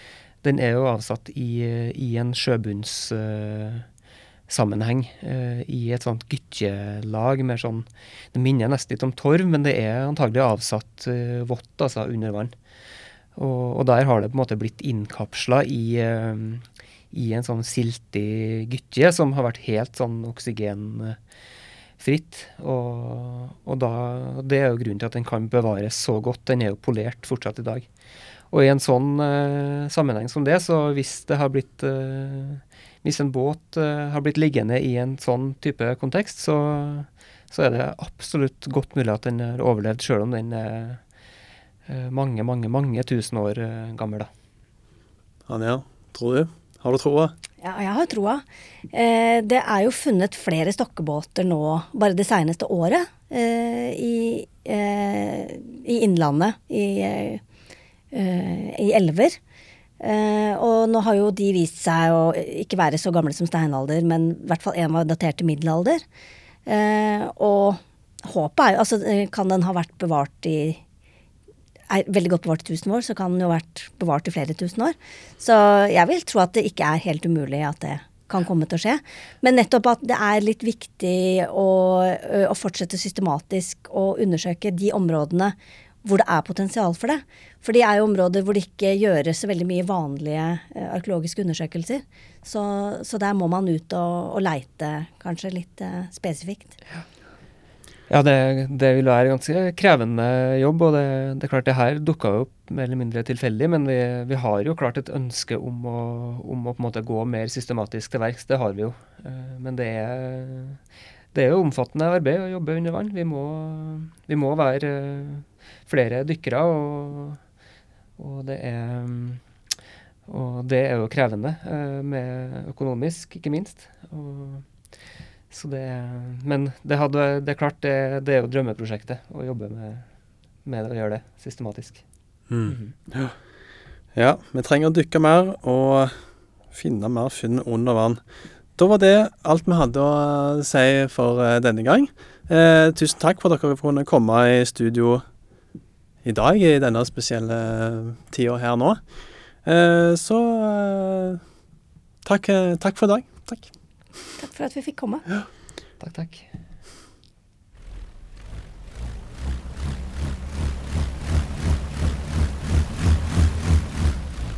Den er jo avsatt i, i en sjøbunnssammenheng. Uh, I et sånt gytjelag med sånn Det minner nesten litt om torv, men det er antagelig avsatt uh, vått, altså under vann. Og, og, der har det på en måte blitt innkapsla i, uh, i, en sånn siltig gytje som har vært helt sånn oksygenfritt. Og, og da, det er jo grunnen til at den kan bevares så godt. Den er jo polert fortsatt i dag. Og i en sånn uh, sammenheng som det, så hvis det har blitt uh, Hvis en båt har blitt liggende i en sånn type kontekst, så, så er det absolutt godt mulig at den har overlevd, sjøl om den er mange, mange, mange tusen år eh, gammel. da. Anja, tror du? Har du troa? Ja, jeg har troa. Eh, det er jo funnet flere stokkebåter nå bare det seneste året eh, i, eh, i, Innlandet, i, eh, i elver. Eh, og nå har jo de vist seg å ikke være så gamle som steinalder, men i hvert fall én var datert til middelalder. Eh, og håpet er jo Altså, eh, kan den ha vært bevart i er veldig godt bevart i tusen år, så kan den jo ha vært bevart i flere tusen år. Så jeg vil tro at det ikke er helt umulig at det kan komme til å skje. Men nettopp at det er litt viktig å, å fortsette systematisk å undersøke de områdene hvor det er potensial for det. For de er jo områder hvor det ikke gjøres så veldig mye vanlige arkeologiske undersøkelser. Så, så, der må man ut og, og leite kanskje litt spesifikt. Ja. Ja, det, det, vil være ganske krevende jobb. og Det, det er klart det her dukka opp mer eller mindre tilfeldig, men vi, vi, har jo klart et ønske om å, om å, på en måte gå mer systematisk til verks. Det har vi jo. Uh, men det er, det er jo omfattende arbeid å jobbe under vann. Vi må, vi må være flere dykkere, og, og, det er og det er jo krevende, eh, med økonomisk, ikke minst. Og, det, men det, hadde, det, er klart, det, det, er jo drømmeprosjektet å jobbe med, med og gjøre det systematisk. Mm. Mm. Ja. ja, vi trenger å dykke mer og finne mer funn under vann. Da var det alt vi hadde å si for eh, denne gang. Eh, tusen takk for at dere kunne komme i studio i dag, i denne spesielle tida her nå. Eh, så eh, takk, eh, takk for i dag. Takk. Takk for at vi fikk komme. Ja. Takk, takk.